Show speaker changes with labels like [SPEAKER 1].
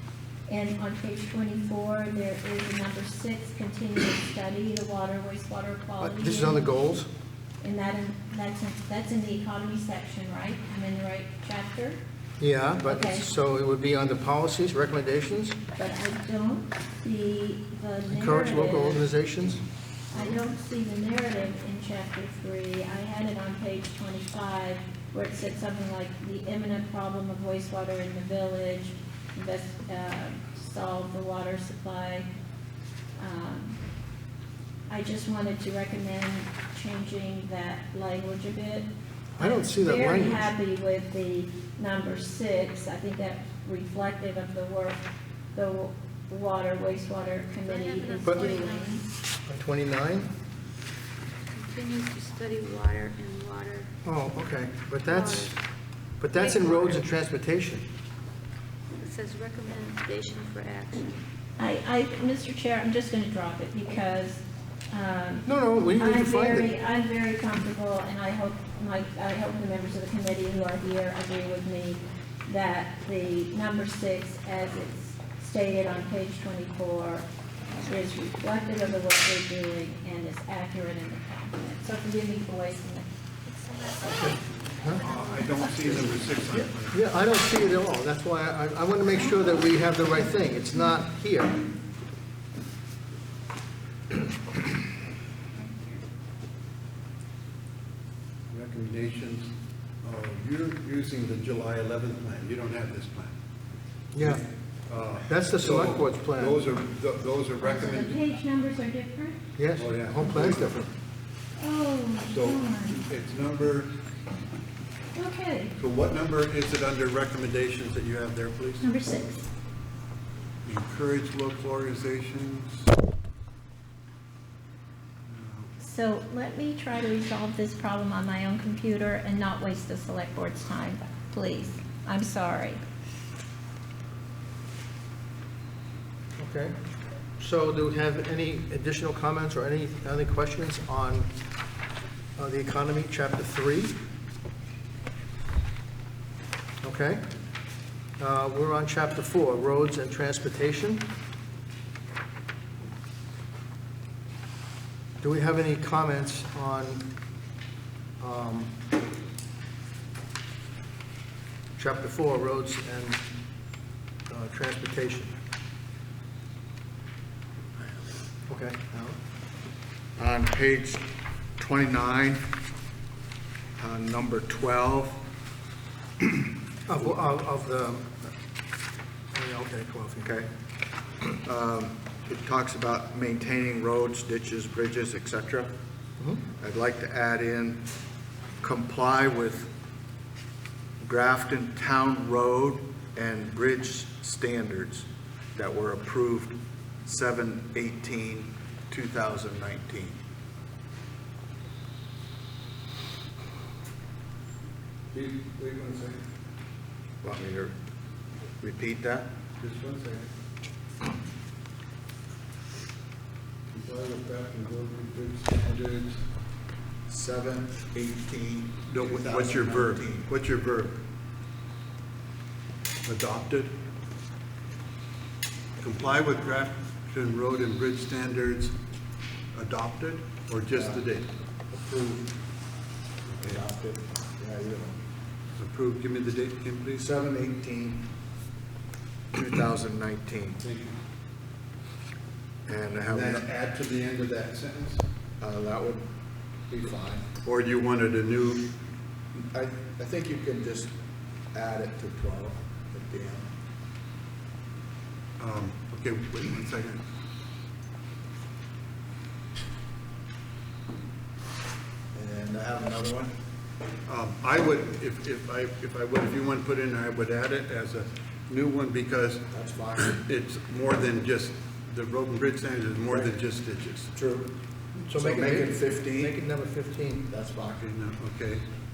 [SPEAKER 1] And on page twenty-four, there is a number six, continued study, the water wastewater
[SPEAKER 2] Uh,
[SPEAKER 1] quality.
[SPEAKER 2] This is on the goals?
[SPEAKER 1] And that, in- that's, in- that's in the economy section, right? I'm in the right chapter?
[SPEAKER 2] Yeah, but,
[SPEAKER 1] Okay.
[SPEAKER 2] so it would be on the policies, recommendations,
[SPEAKER 1] But I don't see the narrative.
[SPEAKER 2] encourage local organizations?
[SPEAKER 1] I don't see the narrative in chapter three. I had it on page twenty-five, where it said something like, the imminent problem of wastewater in the village, invest, uh, solve the water supply. Um, I just wanted to recommend changing that language a bit.
[SPEAKER 2] I don't see that
[SPEAKER 1] Very
[SPEAKER 2] language.
[SPEAKER 1] happy with the number six. I think that's reflective of the work the water wastewater committee is
[SPEAKER 2] But-
[SPEAKER 1] doing.
[SPEAKER 2] On 29?
[SPEAKER 3] Continues to study water and water.
[SPEAKER 2] Oh, okay, but that's, but that's in roads and transportation.
[SPEAKER 3] It says recommendation for action.
[SPEAKER 1] I, I, Mr. Chair, I'm just going to drop it because um,
[SPEAKER 2] No, no, we need
[SPEAKER 1] I'm
[SPEAKER 2] to find
[SPEAKER 1] very,
[SPEAKER 2] it.
[SPEAKER 1] I'm very comfortable, and I hope, my, I hope the members of the committee who are here agree with me that the number six, as it's stated on page 24, is reflective of the work we're doing and is accurate in the document. So forgive me for wasting it.
[SPEAKER 4] I don't see number six on it.
[SPEAKER 2] Yeah, I don't see it at all, that's why I, I want to make sure that we have the right thing, it's not here.
[SPEAKER 4] Recommendations, oh, you're using the July 11th plan, you don't have this plan.
[SPEAKER 2] Yeah,
[SPEAKER 4] Uh,
[SPEAKER 2] That's the select board's plan.
[SPEAKER 4] Those are, th- those are
[SPEAKER 1] So the
[SPEAKER 4] recommended,
[SPEAKER 1] page numbers are different?
[SPEAKER 2] yes,
[SPEAKER 4] Oh, yeah.
[SPEAKER 2] whole plan's different.
[SPEAKER 1] Oh,
[SPEAKER 4] so
[SPEAKER 1] darn.
[SPEAKER 4] it's number,
[SPEAKER 1] Okay,
[SPEAKER 4] so what number is it under recommendations that you have there, please?
[SPEAKER 1] number six.
[SPEAKER 4] Encourage local organizations.
[SPEAKER 1] So let me try to resolve this problem on my own computer and not waste the select board's time, please. I'm sorry.
[SPEAKER 2] Okay. So do we have any additional comments or any, any questions on uh, the economy, chapter three? Okay. Uh, We're on chapter four, roads and transportation. Do we have any comments on um, chapter four, roads and uh, transportation? Okay, Alan?
[SPEAKER 5] On page 29, on uh, number 12,
[SPEAKER 2] Of, of, of the, oh, yeah, okay, 12, yeah.
[SPEAKER 5] okay, um, it talks about maintaining roads, ditches, bridges, et cetera. I'd like to add in comply with Grafton Town Road and Bridge standards that were approved 7/18/2019.
[SPEAKER 4] Wait one second,
[SPEAKER 5] Want me to repeat that?
[SPEAKER 4] just one second. Comply with Grafton Road Bridge standards.
[SPEAKER 5] Seven, eighteen.
[SPEAKER 4] No, wha- what's your verb? What's your verb? Adopted? Comply with Grafton Road and Bridge standards, adopted, or just the date?
[SPEAKER 5] Approved. Adopted. Yeah, you know.
[SPEAKER 4] Approved, give me the date, Kim, please.
[SPEAKER 5] Seven, eighteen, two thousand nineteen.
[SPEAKER 4] Thank you.
[SPEAKER 5] And I
[SPEAKER 4] And then
[SPEAKER 5] have,
[SPEAKER 4] add to the end of that sentence,
[SPEAKER 5] uh, that would be fine.
[SPEAKER 4] or you wanted a new,
[SPEAKER 5] I, I think you can just add it to twelve at the end.
[SPEAKER 4] um, okay, wait one second.
[SPEAKER 5] And I have another one.
[SPEAKER 4] Um, I would, if, if I, if I would, if you want to put in, I would add it as a new one, because
[SPEAKER 5] That's fine.
[SPEAKER 4] it's more than just, the road and bridge standards is more than just ditches.
[SPEAKER 5] True. So make it 15.
[SPEAKER 2] Make it number 15.
[SPEAKER 5] That's fine.
[SPEAKER 4] Okay,